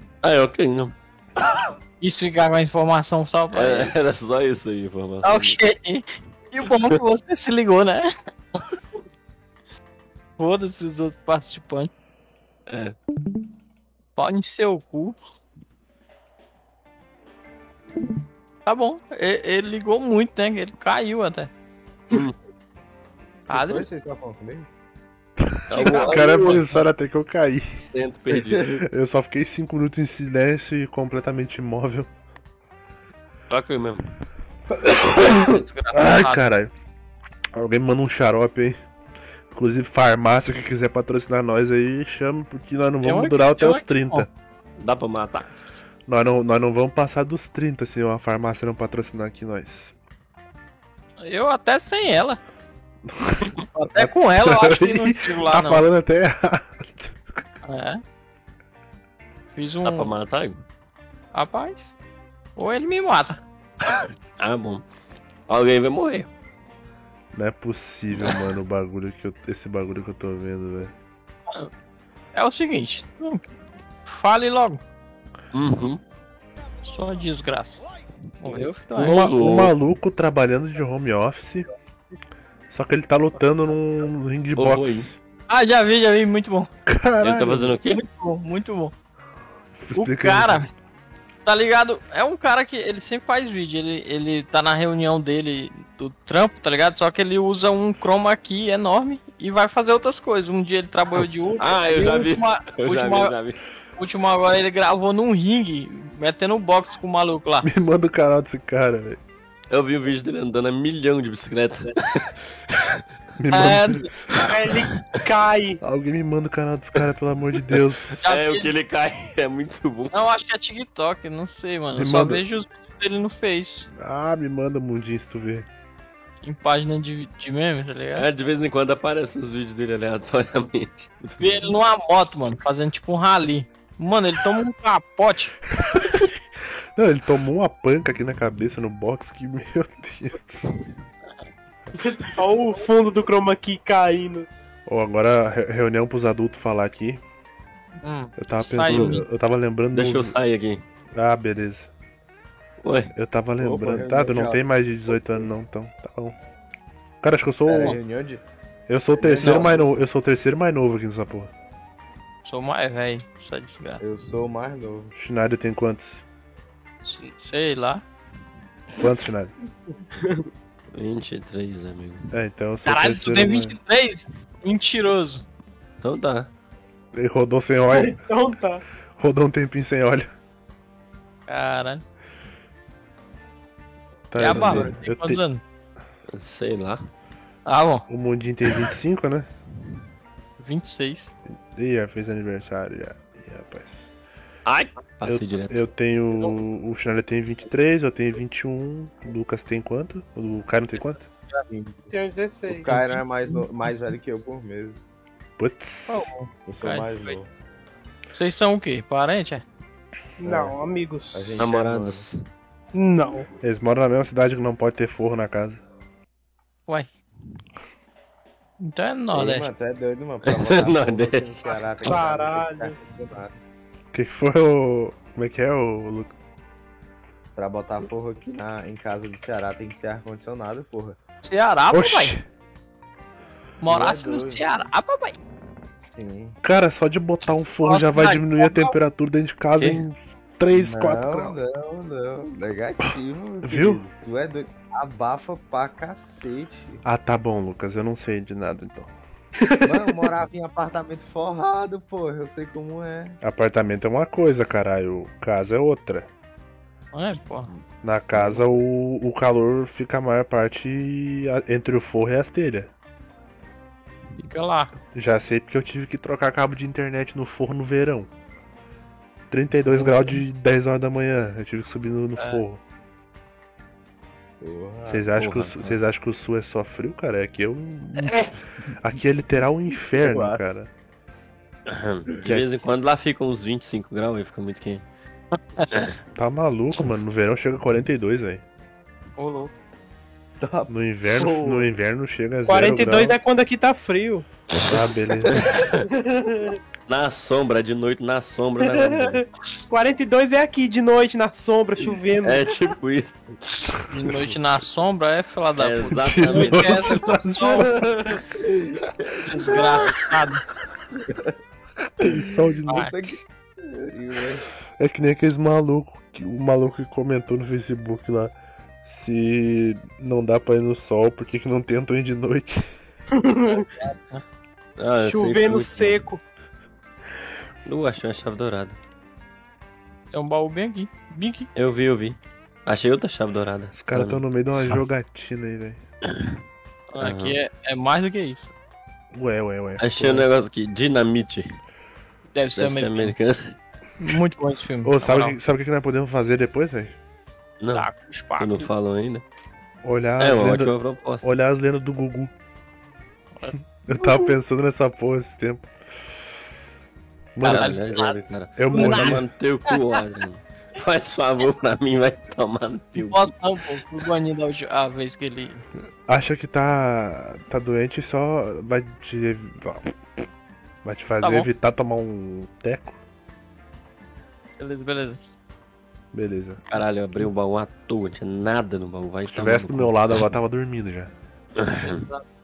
Ah, é ok, não. Isso ficar com a informação só pra ele. É, era só isso aí, a informação. Tá ok. Que bom que você se ligou, né? Foda-se os outros participantes. É. Pau em seu cu. Tá bom. E- Ele, ligou muito, né? Ele caiu até. Hum. Padre? Vocês estão falando comigo? Tá Os caras pensaram até que eu caí. Cento perdido. Eu só fiquei 5 minutos em silêncio e completamente imóvel. Só que eu mesmo. Tá Ai, caralho. Alguém me manda um xarope aí. Inclusive, farmácia que quiser patrocinar nós aí, chama, porque nós não Tem vamos uma- durar até tem uma os que 30. Dá pra matar. Nós não, nós não vamos passar dos 30 se uma farmácia não patrocinar aqui nós. Eu até sem ela. até com ela, eu acho que não tiro lá, tá não. falando até errado. É. Fiz um. Dá pra matar? Igor? Rapaz. Ou ele me mata. Ah, bom. Alguém vai morrer. Não é possível, mano, o bagulho que eu, esse bagulho que eu tô vendo, velho. É o seguinte. hum, Fale logo. Uhum. Só desgraça. Morreu, filho. da Um, mãe. ma- louco. um maluco trabalhando de home office, só que ele tá lutando num ring de Ô, boxe. Rui. Ah, já vi, já vi. Muito bom. Caralho, Ele tá fazendo o quê? Muito bom, muito bom. O explica aí. cara, então. tá ligado? É um cara que ele sempre faz vídeo. Ele, ele tá na reunião dele do trampo, tá ligado? Só que ele usa um chroma key enorme e vai fazer outras coisas. Um dia ele trabalhou de Uber. Ah, eu e já o vi. último a- Eu já vi, último eu a- já vi. último agora ele gravou num ringue, metendo um box com o maluco lá. Me manda o canal desse cara, velho. Eu vi o vídeo dele andando a milhão de bicicleta. Me manda- É, Ele cai. Alguém me manda o canal desse cara, pelo amor de Deus. já É, vi- o que ele cai é muito bom. Não, acho que é TikTok, não sei, mano. Eu Me só manda. vejo os vídeos dele no Face, Ah, me manda mundinho se tu vê. em página de, de meme, tá ligado? É, de vez em quando aparecem os vídeos dele aleatoriamente. Vi ele numa moto, mano, fazendo tipo um rally. Mano, ele toma um capote. Não, ele tomou uma panca aqui na cabeça no box que, meu Deus. Só o fundo do chroma key caindo. Ó, agora re- reunião pros adultos falar aqui. Hum, Eu tava Saiu. pensando, eu tava lembrando. Deixa eu uns- sair aqui. Ah, beleza. Ué, Eu tava lembrando. reunião tá, tu não já. tem mais de 18 anos não, então. Tá bom. Cara, acho que eu sou. Pera, reunião de. eu sou o terceiro Não. mais novo. Eu sou o terceiro mais novo aqui nessa porra. sou mais velho, essa desgraça. Eu sou o mais novo. Schneider tem quantos? Se- Sei lá. Quantos, Schneider? 23, amigo. É, então eu sou o Caralho, tu terceiro. tem mais- 23? Mentiroso. Então tá. Ele rodou sem óleo. Então tá. Rodou um tempinho sem óleo. Caralho. Tá, e É a eu- Bárbara? eu Tem quantos te- anos? Sei lá. Ah, bom, O Mundinho tem 25, né? 26. Ih, já fez aniversário já. Ih, rapaz. Ai! Passei direto. Eu tenho. O Schneider tem 23, eu tenho 21. O Lucas tem quanto? O Caio não tem quanto? Tenho O 16. cara é mais, no- mais velho que eu por meses. Putz. Eu sou Cara, mais foi. novo. Tá Vocês são o quê? Parente, é? Não, amigos. A gente- Namorados. Não. Eles moram na mesma cidade que não pode ter forro na casa. Ué. Então é Ei, Nordeste. mano, tu é doido, mano. pra botar fogo Nordeste. no Ceará, tem que Caralho. ficar acostumado. O que que foi o. Como é que é o Lucas? Pra botar forro aqui na, em casa do Ceará tem que ter ar-condicionado, porra. Ceará, papai. Oxi! Morasse Meu no Deus. Ceará, papai. Sim. Cara, só de botar um forro Nossa, já vai mas- diminuir a temperatura dentro de casa Quê? em 3, 4 não, graus. Não, não, Negativo. Viu? querido. Tu é doido. Abafa pra cacete. Ah, tá bom, Lucas, eu não sei de nada então. Mano, eu morava em apartamento forrado, porra. Eu sei como é. Apartamento é uma coisa, caralho. Casa é outra. É, porra. Na casa o, o calor fica a maior parte a- entre o forro e as telhas. Fica lá. Já sei porque eu tive que trocar cabo de internet no forro no verão. 32 graus de 10 horas da manhã, eu tive que subir no, no forro. Porra, Vocês acham, que o Ah, porra, Sul- mano. vocês acham que o sul é só frio, cara? É que eu. Aqui é literal um inferno, Eu acho. cara. De vez em quando lá ficam uns 25 graus e fica muito quente. Tá maluco, mano. No verão chega a 42, velho. Ô, louco. Tá, No inverno, Show. no inverno chega a 42 zero é quando aqui tá frio. é grau. Ah, beleza. Na sombra, de noite na sombra, né? mano? 42 é aqui, de noite, na sombra, chovendo. É tipo isso. De noite na sombra é fila da É puta. Tá exatamente. Que é essa desgraçado. Aquele sol de novo. É que nem aqueles malucos, que, o maluco que comentou no Facebook lá. Se não dá pra ir no sol, por que, que não tentam ir de noite? Ah, eu sei chovendo muito. seco. Uh, achei uma chave dourada. Tem um baú bem aqui. Bem aqui. Eu vi, eu vi. Achei outra chave dourada. Os caras estão Também. no meio de uma Sabe. jogatina aí, velho. Aham. Aqui é, é mais do que isso. Ué, ué, ué. Achei um negócio aqui, dinamite. Deve ser Deve ser americano. americano. Muito bom esse filme. Ô, sabe o Moral. que, sabe o que que nós podemos fazer depois, velho? Não, Taca os tu não pacos. falou ainda. Olhar, é as uma lendas, ótima proposta. olhar as lendas do Gugu. Eu tava pensando nessa porra esse tempo. Mano, Caralho, olha, cara. eu Vai morri. tomar no teu cu, Adriano. Faz favor pra mim, vai tomar no teu Não cu. posso não, pô. Fui banido a ulti- a vez que ele... Acha que tá, tá doente e só vai te. evi- Vai te fazer Tá bom. evitar tomar um teco? Beleza, beleza. Beleza. Caralho, eu abri o baú à toa, tinha nada no baú. Vai Se tá tivesse do meu lado agora, tava dormindo já. lado.